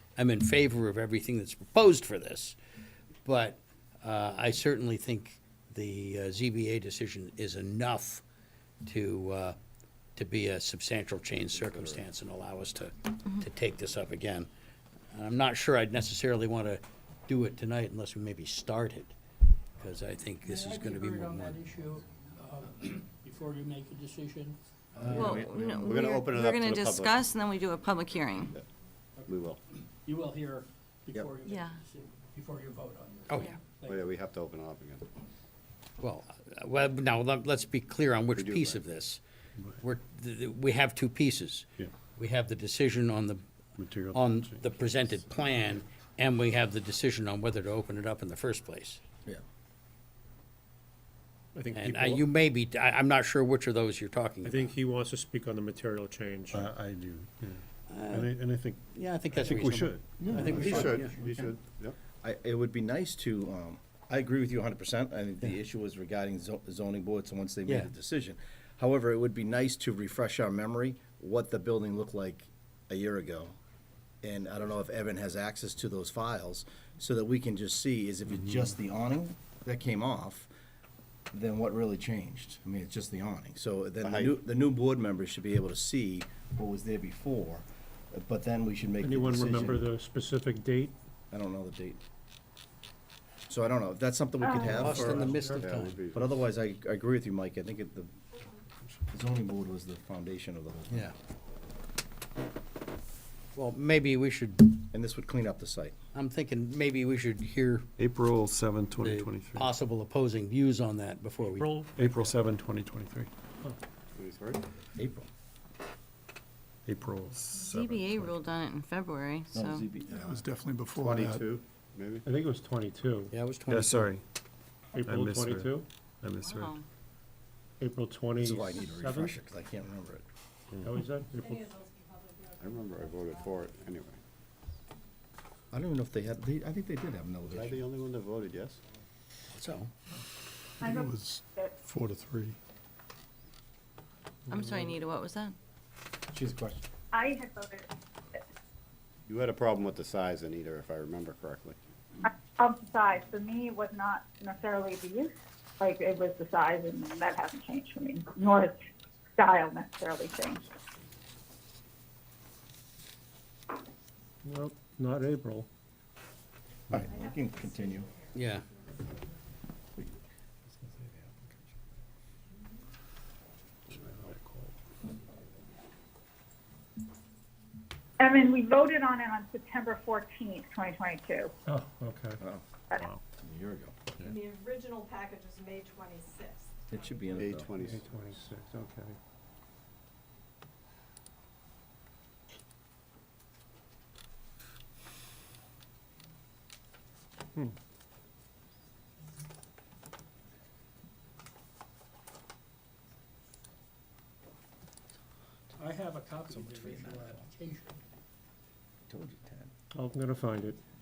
am in favor of everything that's proposed for this, but uh, I certainly think the uh, ZBA decision is enough to, uh, to be a substantial change circumstance and allow us to, to take this up again. And I'm not sure I'd necessarily want to do it tonight unless we maybe start it, because I think this May I is going to be heard more. on that more- issue, um, before you make a decision? Well, we- we- no, we're gonna we're- open it we're up to gonna the public. discuss, and then we do a public hearing. We will. You will hear before you make a Yeah. decision, before you vote on it. Oh, yeah. Oh, yeah, we have to open it up again. Well, uh, well, now, let- let's be clear on We which do, piece right. of this. We're, th- th- we have two pieces. Yeah. We have the decision on the, Material on change. the presented plan, and we have the decision on whether to open it up in the first place. Yeah. I think And people, uh, you may be, I, I'm not sure which of those you're talking I about. think he wants to speak on the material change. I, I do, yeah. And I, and I think, Yeah, I think I that's think we reasonable. should. I think we You should, yeah. should, you should, yep. I, it would be nice to, um, I agree with you hundred percent, I think the issue was regarding zo- zoning boards, and once they Yeah. made the decision. However, it would be nice to refresh our memory, what the building looked like a year ago. And I don't know if Evan has access to those files, so that we can just see, is if it's just the awning that came off, then what really changed? I mean, it's just the awning, so then the height. new, the new board members should be able to see what was there before, but then we should make the Anyone remember decision. the specific date? I don't know the date. So I don't know, if that's something we could have, Ah, Lost in the or, mist of Yeah, it would time. be- but otherwise, I, I agree with you, Mike, I think it, the zoning board was the foundation of the whole thing. Yeah. Well, maybe we should, And this would clean up the site. I'm thinking maybe we should hear April 7, the 2023. possible opposing views on that before we. April? April 7, 2023. Twenty-three? April. April 7. ZBA ruled on it in February, No, so. E ZB. It was definitely before that. Twenty-two, maybe? I think it was 22. Yeah, it was twenty. Yeah, sorry, April misread. 22? I misread. Wow. April 27? This is why I need a refresher, because I can't remember it. Is that what you said? April- I remember I voted for it anyway. I don't even know if they had, they, I think they did have an Was I elevation. the only one that voted yes? So, I think It was four to three. I'm sorry, Anita, what was that? She's a question. I had voted, You had a problem with the size, Anita, if I remember correctly. of the size, for me, it was not necessarily the use, like, it was the size, and that hasn't changed for me, nor has style necessarily changed. Nope, not April. All right, we can continue. yeah. I mean, we voted on it on September fourteenth, twenty twenty-two. Oh, okay. Oh, Wow. a year ago. The original package was May twenty-sixth. It should be in A it, though. twenty, May 26, okay. I have a copy of the original application. Told you, Ted. I'm going to find it.